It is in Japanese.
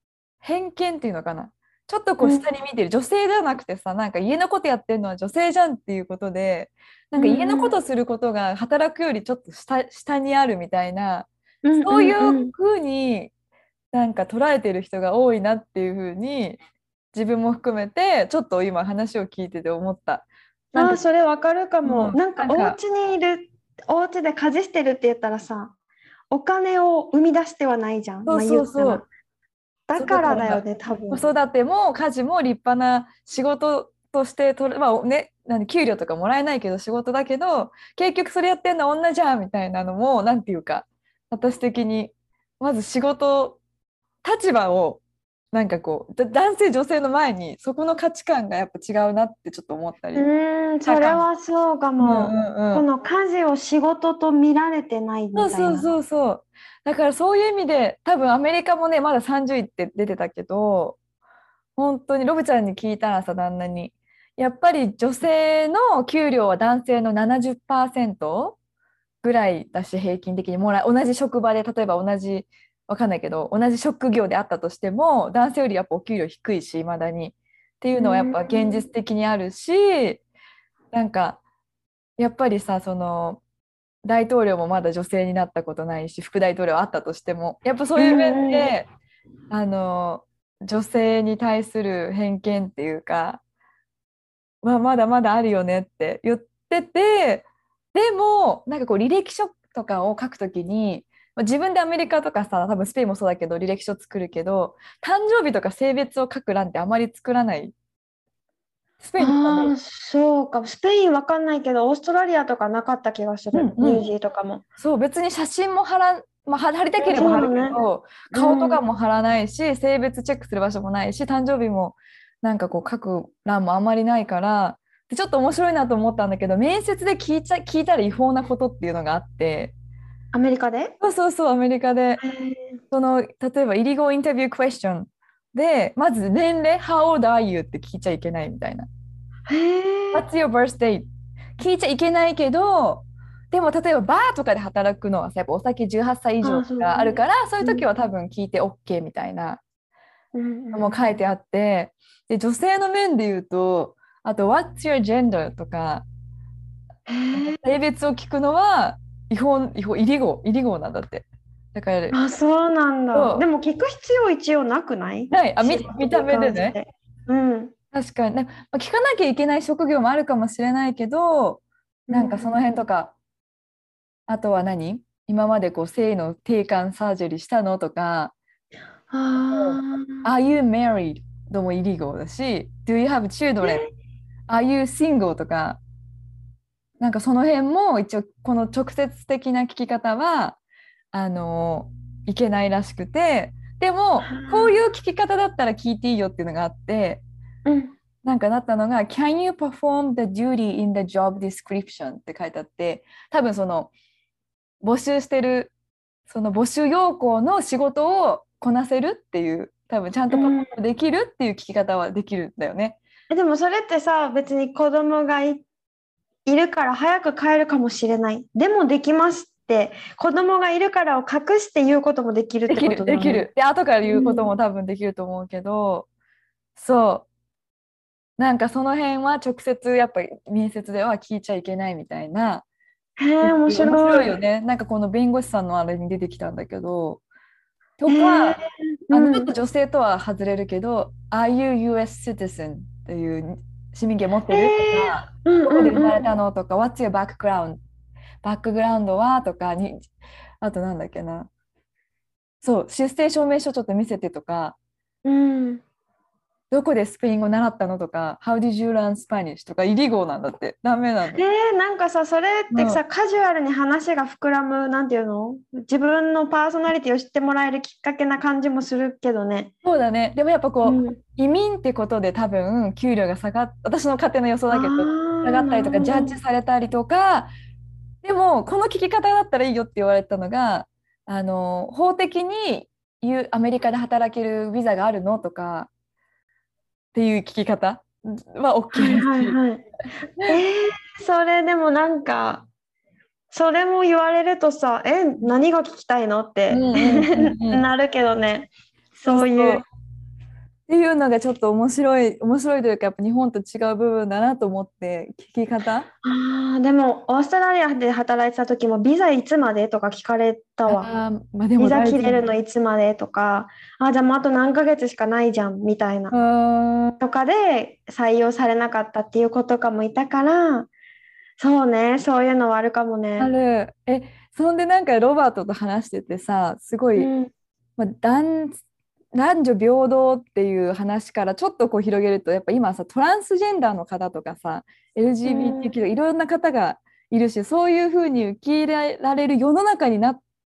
偏見っていうのかな？ちょっとこううん。下に見てる、女性じゃなくてさなんか家のことやってるのは女性じゃんっていうことでなんか家のことすることが働くよりちょっと下下にあるみたいなそういん。んうふうになんか捉えてる人が多いなっていうふうに自分も含めてちょっと今話を聞いてて思った。なんかあーそれわかるかも、うん。なんかお家にいるお家で家事してるって言ったらさお金を生み出してはないじゃん。そうそうそうだからだよね多分。子育ても家事も立派な仕事として取れ、まあね、なん給料とかもらえないけど仕事だけど結局それやってんの女じゃんみたいなのもなんていうか私的にまず仕事立場をなんかこう男性女性の前にそこの価値観がやっぱ違うなってちょっと思ったり。うんそれはそうかも、うんうんうん、この家事を仕事と見られてないみたいな。そうそうそうそうだからそういう意味で多分アメリカもねまだ30位って出てたけど本当にロブちゃんに聞いたらさ旦那にやっぱり女性の給料は男性の70%ぐらいだし平均的に。もら同じ職場で例えば同じわかんないけど同じ職業であったとしても男性よりやっぱお給料低いしいまだに。っていうのはやっぱ現実的にあるしなんかやっぱりさその大統領もまだ女性になったことないし副大統領あったとしてもやっぱそういう面であの女性に対する偏見っていうかまあ、まだまだあるよねって言っててでもなんかこう履歴書とかを書くときに自分でアメリカとかさ多分スペインもそうだけど履歴書作るけど誕生日とか性別を書く欄ってあまり作らないスペインあそうか。スペインわかんないけどオーストラリアとかなかった気がする、うんうん、ニュージーとかも。そう別に写真も貼らまあ、貼りたければ貼るけど、ね、顔とかも貼らないし、うん、性別チェックする場所もないし誕生日もなんかこう書く欄もあんまりないからでちょっと面白いなと思ったんだけど面接で聞いちゃ聞いたら違法なことっていうのがあって。アメリカで？そうそうそうアメリカで。その例えばイリゴインタビュークエスチョンでまず年齢 How old are you? って聞いちゃいけないみたいな What's your birthday? 聞いちゃいけないけどでも例えばバーとかで働くのはさやっぱお酒18歳以上があるからそういう時は多分聞いて OK みたいなのも書いてあって、で女性の面で言うとあと「What's your gender?」とか性別を聞くのは違法違法イリゴイリゴなんだってだからあそうなんだ。でも聞く必要一応なくない？ない。あ見見た目でね。うん。確かに、ね、まあ、聞かなきゃいけない職業もあるかもしれないけどなんかその辺とか、うん、あとは何？今までこう性の定感サージェリーしたのとか。あ Are you married? どうもイリゴだし Do you have children? Are you single? とか。なんかその辺も一応この直接的な聞き方はあのいけないらしくてでもこういう聞き方だったら聞いていいよっていうのがあって、うん、なんかなったのが「Can you perform the duty in the job description?」って書いてあって多分その募集してるその募集要項の仕事をこなせるっていう多分ちゃんとパパできるっていう聞き方はできるんだよね。うん、でもそれってさ別に子供がいるから早く帰るかもしれないでもできますって子供がいるからを隠して言うこともできるってことだよね。できるで後から言うことも多分できると思うけど、うん、そうなんかその辺は直接やっぱり面接では聞いちゃいけないみたいな。へえ面白いよね。なんかこの弁護士さんのあれに出てきたんだけどとか、あのちょっと女性とは外れるけど「Are you US citizen?」っていう市民権持ってるとか「どこで生まれたの?」とか「What's your background?」バックグラウンドはとかにあとなんだっけなそう出生証明書ちょっと見せてとか、うん、どこでスペイン語習ったのとか、How did you learn Spanish? とか、イリゴなんだって、ダメなの。えー、なんかさ、それってさ、うん、カジュアルに話が膨らむ、なんていうの？自分のパーソナリティを知ってもらえるきっかけな感じもするけどね。そうだね。でもやっぱこう、うん、移民ってことで多分、給料が下がっ、私の勝手な予想だけど、下がったりとか、ジャッジされたりとか、でも、この聞き方だったらいいよって言われたのが、あの法的にアメリカで働けるビザがあるのとかっていう聞き方は OK です。はいはいはい、えー、それでもなんかそれも言われるとさえ何が聞きたいのって、なるけどね。そういうっていうのがちょっと面白い面白いというかやっぱ日本と違う部分だなと思って聞き方？あでもオーストラリアで働いてた時もビザいつまでとか聞かれたわ、まあ、ビザ切れるのいつまでとか。あじゃあもうあと何ヶ月しかないじゃんみたいな。とかで採用されなかったっていう子とかもいたからそうねそういうのはあるかもね。ある。えそんでなんかロバートと話しててさすごい、うん、まあ、男男女平等っていう話からちょっとこう広げるとやっぱ今さトランスジェンダーの方とかさ LGBTQ いろんな方がいるしそういうふうに受け入れられる世の中になっ